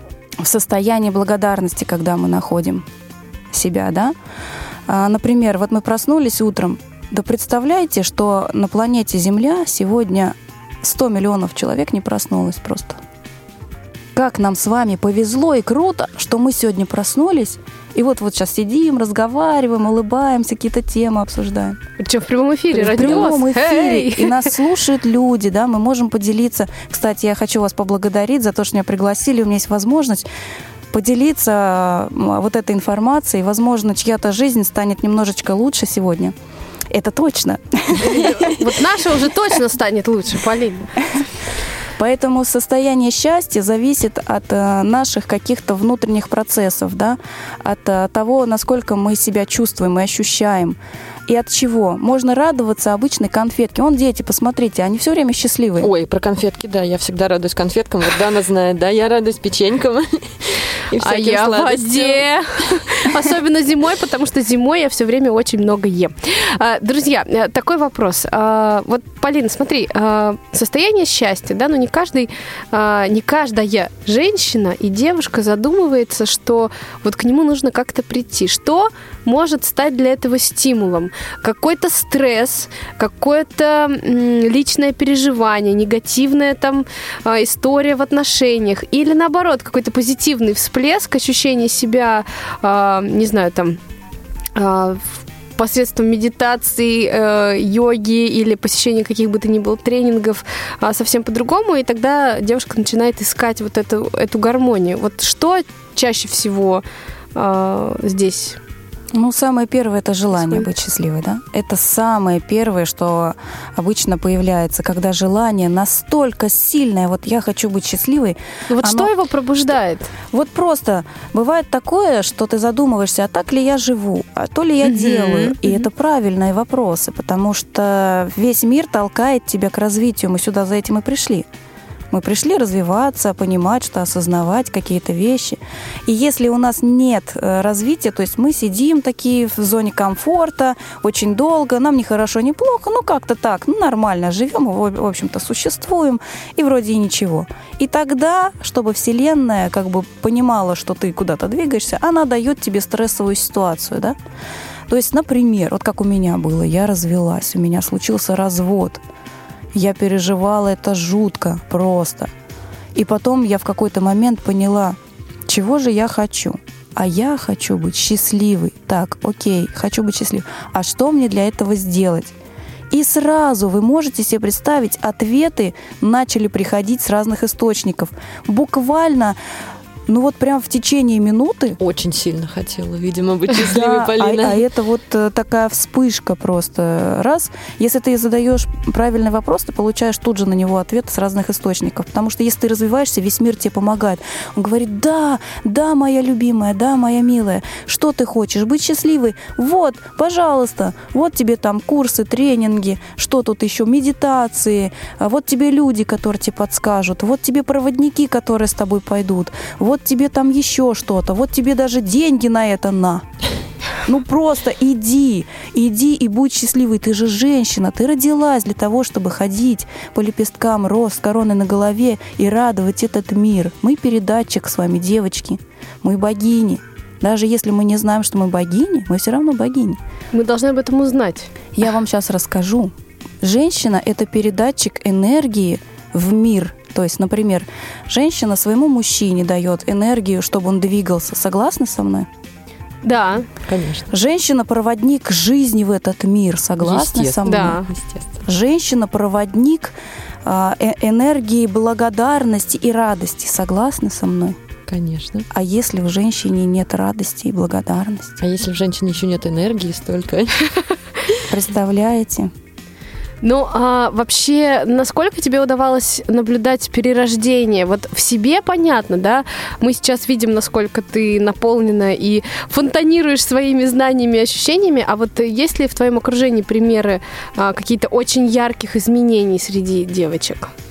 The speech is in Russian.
в состоянии благодарности, когда мы находим себя, да. А, например, вот мы проснулись утром, да представляете, что на планете Земля сегодня 100 миллионов человек не проснулось просто. Как нам с вами повезло и круто, что мы сегодня проснулись, и вот вот сейчас сидим, разговариваем, улыбаемся, какие-то темы обсуждаем. Что, в прямом эфире, В прямом эфире. Эй! И нас слушают люди, да, мы можем поделиться. Кстати, я хочу вас поблагодарить за то, что меня пригласили. У меня есть возможность поделиться вот этой информацией. Возможно, чья-то жизнь станет немножечко лучше сегодня. Это точно. Вот наша уже точно станет лучше, Полина. Поэтому состояние счастья зависит от э, наших каких-то внутренних процессов, да, от э, того, насколько мы себя чувствуем и ощущаем. И от чего? Можно радоваться обычной конфетке. Он дети, посмотрите, они все время счастливые. Ой, про конфетки, да, я всегда радуюсь конфеткам. Вот Дана знает, да, я радуюсь печенькам. А я в воде. Особенно зимой, потому что зимой я все время очень много ем. А, Друзья, э, такой вопрос. А, Вот, Полина, смотри, а, состояние счастья, да, но не каждый, не каждая женщина и девушка задумывается, что вот к нему нужно как-то прийти. Что может стать для этого стимулом? Какой-то стресс, какое-то личное переживание, негативная там история в отношениях или наоборот какой-то позитивный всплеск, ощущение себя, а, не знаю, там в- посредством медитации, э, йоги или посещения каких бы то ни было тренингов а, совсем по-другому, и тогда девушка начинает искать вот эту, эту гармонию. Вот что чаще всего а, здесь? Ну, самое первое это желание Происходит. быть счастливой, да? Это самое первое, что обычно появляется, когда желание настолько сильное, вот я хочу быть счастливой. Вот Оно- что его пробуждает? Вот просто бывает такое, что ты задумываешься, а так ли я живу, а то ли я Мгм, делаю. И мгм. это правильные вопросы, потому что весь мир толкает тебя к развитию. Мы сюда за этим и пришли. Мы пришли развиваться, понимать, что осознавать какие-то вещи. И если у нас нет э, развития, то есть мы сидим такие в зоне комфорта очень долго, нам не хорошо, не плохо, ну как-то так, ну нормально живем, в общем-то существуем, и вроде и ничего. И тогда, чтобы Вселенная как бы понимала, что ты куда-то двигаешься, она дает тебе стрессовую ситуацию, да? То есть, например, вот как у меня было, я развелась, у меня случился развод. Я переживала это жутко просто. И потом я в какой-то момент поняла, чего же я хочу. А я хочу быть счастливой. Так, окей, хочу быть счастливой. А что мне для этого сделать? И сразу вы можете себе представить, ответы начали приходить с разных источников. Буквально, ну вот прям в течение минуты Очень сильно хотела, видимо, быть счастливой, да, а, Полина. а это вот э, такая вспышка просто. Раз, если ты задаешь правильный вопрос, ты получаешь тут же на него ответ с разных источников. Потому что если ты развиваешься, весь мир тебе помогает. Он говорит, да, да, моя любимая, да, моя милая, что ты хочешь, быть счастливой? Вот, пожалуйста, вот тебе там курсы, тренинги, что тут еще, медитации, а вот тебе люди, которые тебе подскажут, вот тебе проводники, которые с тобой пойдут, вот тебе там еще что-то, вот тебе даже деньги на это на. Ну просто иди, иди и будь счастливой. Ты же женщина, ты родилась для того, чтобы ходить по лепесткам роз с короной на голове и радовать этот мир. Мы передатчик с вами, девочки. Мы богини. Даже если мы не знаем, что мы богини, мы все равно богини. Мы должны об этом узнать. Я вам сейчас расскажу. Женщина – это передатчик энергии в мир. То есть, например, женщина своему мужчине дает энергию, чтобы он двигался. Согласны со мной? Да, Конечно. Женщина – проводник жизни в этот мир. Согласны со мной? да. Естественно. Женщина – проводник а, э- энергии благодарности и радости. Согласны со мной? Конечно. А если в женщине нет радости и благодарности? А если в женщине еще нет энергии столько? Представляете? Ну, а вообще, насколько тебе удавалось наблюдать перерождение? Вот в себе понятно, да? Мы сейчас видим, насколько ты наполнена и фонтанируешь своими знаниями и ощущениями. А вот есть ли в твоем окружении примеры а, какие-то очень ярких изменений среди девочек?